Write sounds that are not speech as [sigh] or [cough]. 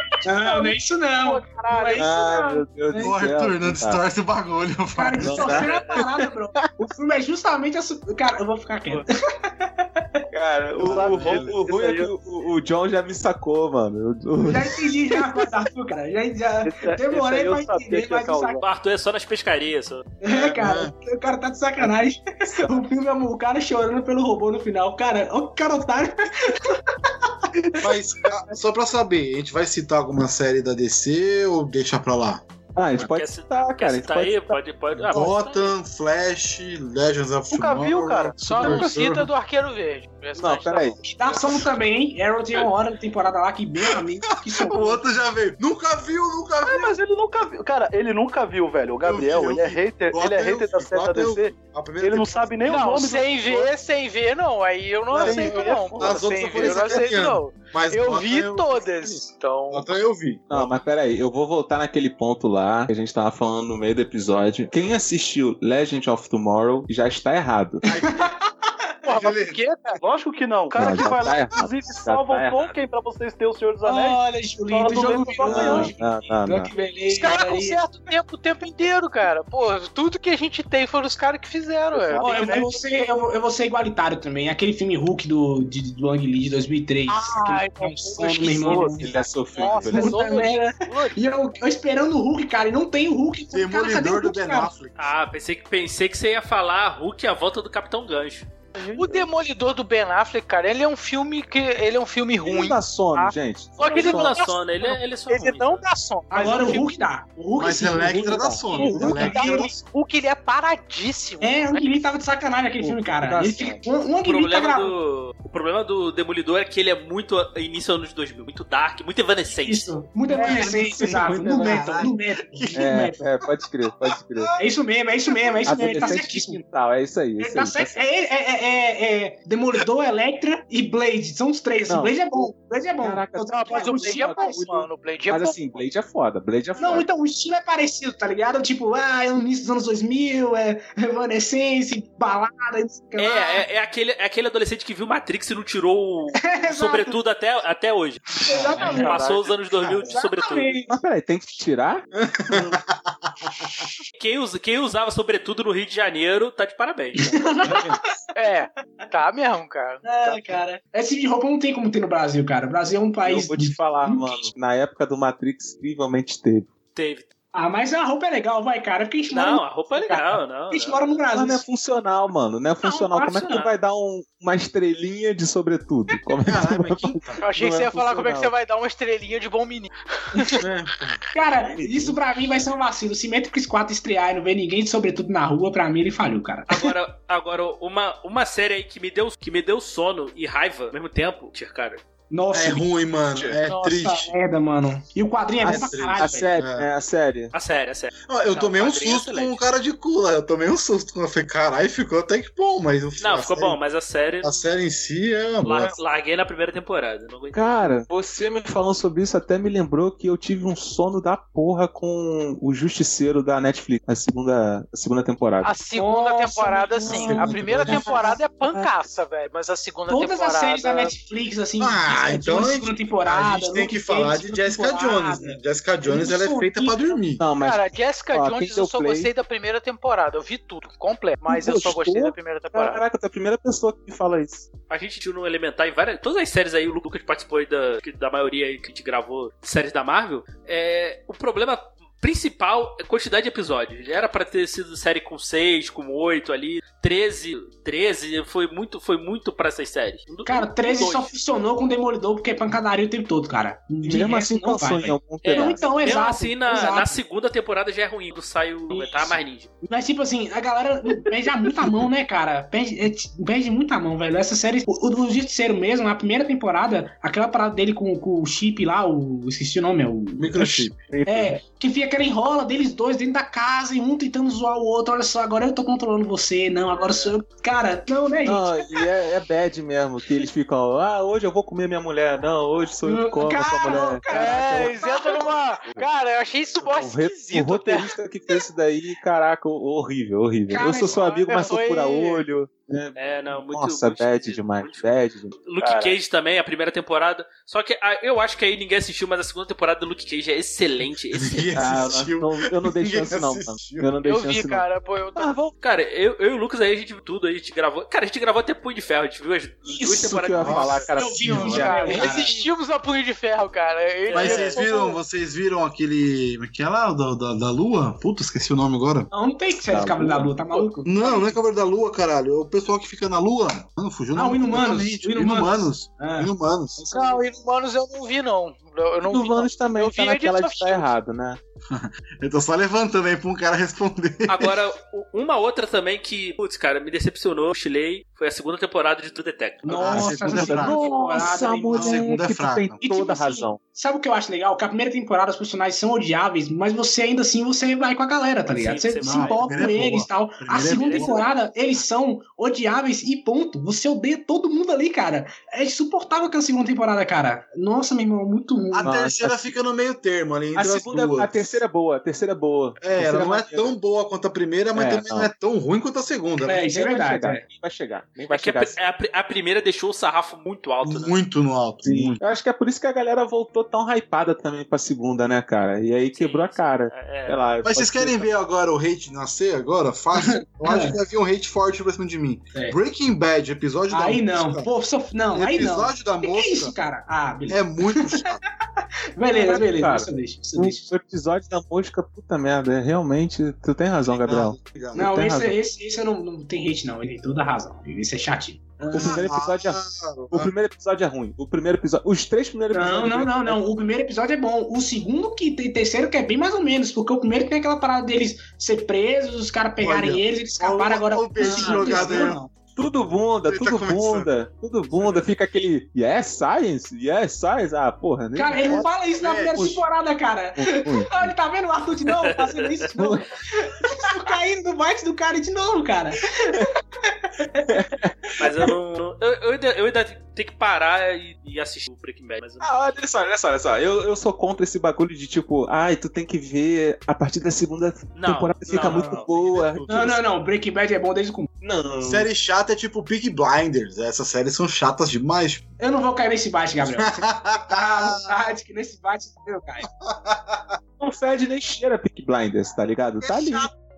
Não, não é isso não. Não é isso Ah, não. meu Deus do Ô, céu. Arthur, não Não dá. distorce o bagulho, [laughs] Cara, vai. [laughs] isso é uma parada, bro. O filme é justamente a. su- Cara, eu vou ficar quieto. Cara, É, o, Sabe o, disso, o, o ruim isso é aí que o, o John já me sacou, mano. O- o- Já entendi já, [laughs] mas Arthur, cara. Já, já é- demorei pra entender, mas o saco. O Arthur é só nas pescarias. Só. É, cara, o cara tá de sacanagem. O filme é o cara chorando pelo robô no final. Cara, ó, que cara tá- otário. Mas ca- só pra saber, a gente vai citar alguma série da DC ou deixa pra lá? Ah, a gente pode Quer ci- citar, cara. Quer a gente citar pode aí? Pode, pode. Ah, pode citar. Gotham, Flash, Legends of Nunca Tomorrow. viu, cara? Só não Super cita do Arqueiro Verde. O Não, restante tá peraí. Dá som um também, hein? Arrow tem uma hora da temporada lá que, meu amigo, [laughs] que som. O outro já veio. Nunca viu, nunca Ah, viu. mas ele nunca viu. Cara, ele nunca viu, velho. O Gabriel, Eu vi, ele eu é vi. hater, Gotham ele é eu hater vi, da série da Gotham eu DC. A primeira Ele não sabe nem o Não, um nome sem do- ver, sem ver não. Aí eu não Não, aceito eu- não. pô. nas outras Sem eu ver eu não falei aceito sacaneando. não. Mas Eu Gotham vi todas. Então, Gotham eu vi. Não, mas peraí, eu vou voltar naquele ponto lá que a gente tava falando no meio do episódio. Quem assistiu Legend of Tomorrow já está errado. porra, mas Beleza. por que, cara? Lógico que não. O cara Não, que já vai tá lá, errado. inclusive, Já salva tá o Tolkien pra vocês terem os Senhor dos Anéis. Olha, Julito, o jogo virou Não, hoje. não, não, Olha não. que Os beleza. caras olha aí. consertam o tempo o tempo inteiro, cara. Pô, tudo que a gente tem foram os caras que fizeram, velho. Ó, eu, eu Né? vou ser, eu, vou- eu vou ser igualitário também. Aquele filme Hulk do, de, do Ang Lee de 2003. Ai, aquele filme é um meu sono, Deus, meu que irmão. Pô, Ele é sofrido. Nossa, ele é- Puta merda. E eu, eu esperando o Hulk, cara, e não tem o Hulk. Cara, cadê o é. Demolidor do Hulk, Ben cara? Affleck. Ah, pensei que, pensei que você ia falar Hulk e a volta do Capitão Gancho. O Demolidor do Ben Affleck, cara, ele é um filme que ele é um filme Ele não ruim. dá sono, Ah. tá gente. Só que ele Ele não dá não dá sono, ele é, ele é só Ele ruim, não cara. dá som. mas Agora é um o filme- Hulk dá. O Hulk Mas sim, o Hulk Electra dá. dá sono. O Hulk, Electra dá- dá o Hulk, ele é paradíssimo. É, o Ang Lee tava de sacanagem aquele filme, cara. Ele fica- o o O Ang Lee tá problema, gravando. do, o problema do Demolidor é que ele é muito a- início anos 2000, muito dark, muito evanescente. Isso, muita É, adolescência, sim, exato. muito No metal, verdade. no metal. É, é, pode crer, pode crer. É isso mesmo, é isso mesmo, é isso mesmo. Ele tá Adolescente certíssimo. digital, é isso aí. é Ele isso tá aí, tá certo. É, ele, é, é, é, é Demolidor, Electra e Blade. São os três. Assim. Não. Blade é bom. Blade é bom. Caraca, Eu tô Não, mas falando, o o Blade estilo é bom, parecido. mano. O Blade é Mas bom. assim, Blade é foda, Blade é Não, foda. então o estilo é parecido, tá ligado? Tipo, ah, é um início dos anos 2000, é Evanescence, balada, e não sei o que É, lá. é, é aquele, é aquele adolescente que viu Matrix e não tirou o, o [laughs] Exato, sobretudo É, até, até hoje. Ah, Exatamente. Passou os anos 2000 de sobretudo. Exatamente. Mas peraí, tem que tirar? Quem, us- quem usava sobretudo no Rio de Janeiro tá de [laughs] parabéns. É, tá mesmo, cara. É, cara. Esse tipo de roupa não tem como ter no Brasil, cara. O Brasil é um Eu país. vou te falar, Hum. mano. Na época do Matrix, incrivelmente teve. Teve. Ah, mas a roupa é legal, vai, cara. Porque a gente mora, Não, no... a roupa é legal, não. a gente não. mora no Mas Brasil. não é funcional, mano. Não é funcional. não é Como é que tu funcional. vai dar um- uma estrelinha de [laughs] sobretudo? Como é que tu Caralho, vai mas quinta. Eu achei Não que você é ia falar como é que funcional. você vai dar uma estrelinha de bom menino. Cara, isso pra mim vai ser um vacilo. Se Matrix 4 estrear e não ver ninguém, sobretudo na rua, pra mim ele falhou, cara. Agora, agora uma, uma série aí que me, deu, que me deu sono e raiva ao mesmo tempo, Tia, cara. Nossa, né? É ruim, mano. É Nossa, triste. merda, mano. E o quadrinho é bom pra Nossa, caralho, A velho. série, velho. é, a série. A série, a série. Ó, eu Não, tomei um quadrinho é susto com excelente. um cara de cu lá. Eu tomei um susto com Eu falei, caralho, ficou até que bom, mas. o- Não, a ficou série- bom, mas a série. A série em si é uma lar- bosta. larguei na primeira temporada. Não aguentei. Cara, você me falando sobre isso até me lembrou que eu tive um sono da porra com o Justiceiro da Netflix, a segunda, a segunda temporada. Ah, A segunda Nossa, temporada, mano. sim. A primeira temporada é pancaça, velho. Mas a segunda Todas temporada. as séries da Netflix, assim, Ah, de então a gente- segunda temporada. a gente tem Luke que Cage, falar de segunda Jessica temporada. Jones, né? Jessica Jones ela é Isso, feita pra dormir. Não, mas Cara, Jessica Ó, quem Jones deu eu só play? gostei da primeira temporada. Eu vi tudo, completo. Mas eu só Gostou? gostei da primeira temporada. caraca, tu é a primeira pessoa que me fala isso. A gente viu no Elementar e várias. Todas as séries aí, o Lucas participou aí da, que- da maioria aí que a gente gravou, séries da Marvel. É, o problema principal é a quantidade de episódios. Era pra ter sido série com 6, com 8 ali, 13. 13 foi muito, foi muito pra essas séries. Um do- Cara, 13 só dois. funcionou com Demolidor porque é pancadaria o tempo todo, cara. De Mesmo resto, assim, não vai, cansou em velho. algum É, Não, pedaço. então, Mesmo exato. assim, na, exato. na segunda temporada já é ruim. Quando sai o Elementar, é Isso. mais ninja. Mas, tipo assim, a galera perde a muita mão, né, cara? Perde, é, t- perde muita mão, velho. Essa série, o, o Justiceiro mesmo, na primeira temporada, aquela parada dele com, com o chip lá, o. Esqueci o nome, é o. Microchip. É, que fica aquela enrola deles dois dentro da casa e um tentando zoar o outro. Olha só, agora eu tô controlando você, não, agora sou eu. Cara, não, né, gente? Não, e é, é bad mesmo, que eles ficam, ah, hoje eu vou comer minha mulher, não, hoje sou eu que como essa Cara, mulher. É, eles entram numa. Cara, eu achei isso mó O, re- o Tá esquisito, né? roteirista que fez isso daí, caraca, horrível, horrível. Cara, eu sou seu isso amigo, mas sou foi- fura olho. É, não, muito. Nossa, muito bad esquisito, demais, muito bad demais. Luke Cara. Cage também, a primeira temporada. Só que ah, eu acho que aí ninguém assistiu, mas a segunda temporada do Luke Cage é [laughs] excelente. [laughs] excelente. Ninguém Ah, assistiu. não, eu não dei Ninguém chance, não, mano. assistiu. Eu não dei Eu chance, vi, assim, não. cara. Pô, eu tô... Ah, vamos. Cara, eu, eu e o Lucas aí, a gente viu tudo, a gente gravou. Cara, a gente gravou até Punho de Ferro, a gente viu as duas Isso que eu ia temporadas. falar, cara. eu vi sim, um já. já. cara, resistimos a punho de ferro, cara. Ele- é Mas ele- vocês viram, vocês viram aquele. é Aquela da, da, da Lua? Puta, esqueci o nome agora. Não, não tem que ser Tá esse cabelo da bom. lua, tá maluco? Não, não é Cavaleiro da Lua, caralho. É o pessoal que fica na Lua. Mano, fugiu Ah, o Inumanos. Exatamente, O Inumanos. Inumanos. Ah. Inumanos. Não, Inumanos eu não vi, não. Eu eu não vi. não. Inumanos também Eu tá vi a naquela de edição estar errado, né? Eu tô só levantando aí pra um cara responder. Agora, u- uma outra também que, putz, cara, me decepcionou, eu chilei, foi a segunda temporada de True Detective. Nossa, segunda é segunda temporada. temporada, Nossa, animal. moleque, Segunda é tu fraca. tem E, toda tipo a assim, razão. Sabe o que eu acho legal? Que a primeira temporada os personagens são odiáveis, mas você ainda assim você vai com a galera, tá Sim, ligado? você Você se vai. envolve A com primeira é eles e tal. primeira A é segunda boa. temporada, eles são odiáveis e ponto. Você odeia todo mundo ali, cara. É insuportável aquela segunda temporada, cara. Nossa, meu irmão, é muito ruim. A Nossa. terceira fica no meio termo ali. Entre A as segunda, duas. a terceira é boa, a terceira é boa. A É, terceira ela não é maneira. tão boa quanto a primeira, mas É, também não. não. é tão ruim quanto a segunda. né? É, isso é Nem vai verdade. chegar, é. nem vai chegar, nem vai É que a, chegar. pri- a pri- a primeira deixou o sarrafo muito alto, né? Muito no alto. Sim. muito. Eu acho que é por isso que a galera voltou tão hypada também pra segunda, né, cara? E aí quebrou a cara. É, Sei lá, Mas pode vocês ser querem também. ver agora o hate nascer? Agora? [laughs] Fácil. Eu acho que vai vir um hate forte pra cima de mim. É. Breaking Bad, episódio da Aí não, mosca. pô, só- não, aí não. episódio da Que que é isso, mosca cara? Ah, beleza. é muito chato. Beleza, beleza. Cara, Isso eu deixo, isso eu deixo. O episódio da mosca, puta merda, é realmente. Tu tem razão, Gabriel. Obrigado. Não, tem esse, razão. esse, esse eu não, não tem hate, não. Ele tem toda a razão. Esse é chatinho. O primeiro episódio é O Ah, primeiro episódio é ruim. O primeiro episódio. Os três primeiros Não, episódios. não, não, não. O primeiro episódio é bom. O segundo que e terceiro que é bem mais ou menos, porque o primeiro tem aquela parada deles ser presos, os caras pegarem Olha, eles, eles olha escaparam o- agora. Ah, olha o peixe Não, jogado aí, não, não. Tudo bunda, Ele tá tudo começando. bunda. Tudo bunda. Fica aquele. Yes, science? Yes, science? Ah, porra. nem- Cara, ele não fala isso na É, primeira puxa. temporada, cara. [laughs] Ruim. Ah, Ele tá vendo o Arthur de novo fazendo isso de novo. [laughs] Tô caindo do bite do cara de novo, cara. mas eu não. não- Eu, eu ainda, eu ainda tenho que parar e, e assistir o Breaking Bad, mas eu não- Ah, olha só, olha só, olha só. Eu, eu sou contra esse bagulho de tipo, ai, tu tem que ver a partir da segunda não. temporada fica não, muito não. boa. Não, não, não. Breaking Bad é bom desde o começo. Não. Série chata é tipo Peak Blinders. Essas séries são chatas demais. Eu não vou cair nesse bate, Gabriel. Tá à vontade que nesse bate eu caio. Não fede nem cheira Peak Blinders, tá ligado? Tá ali.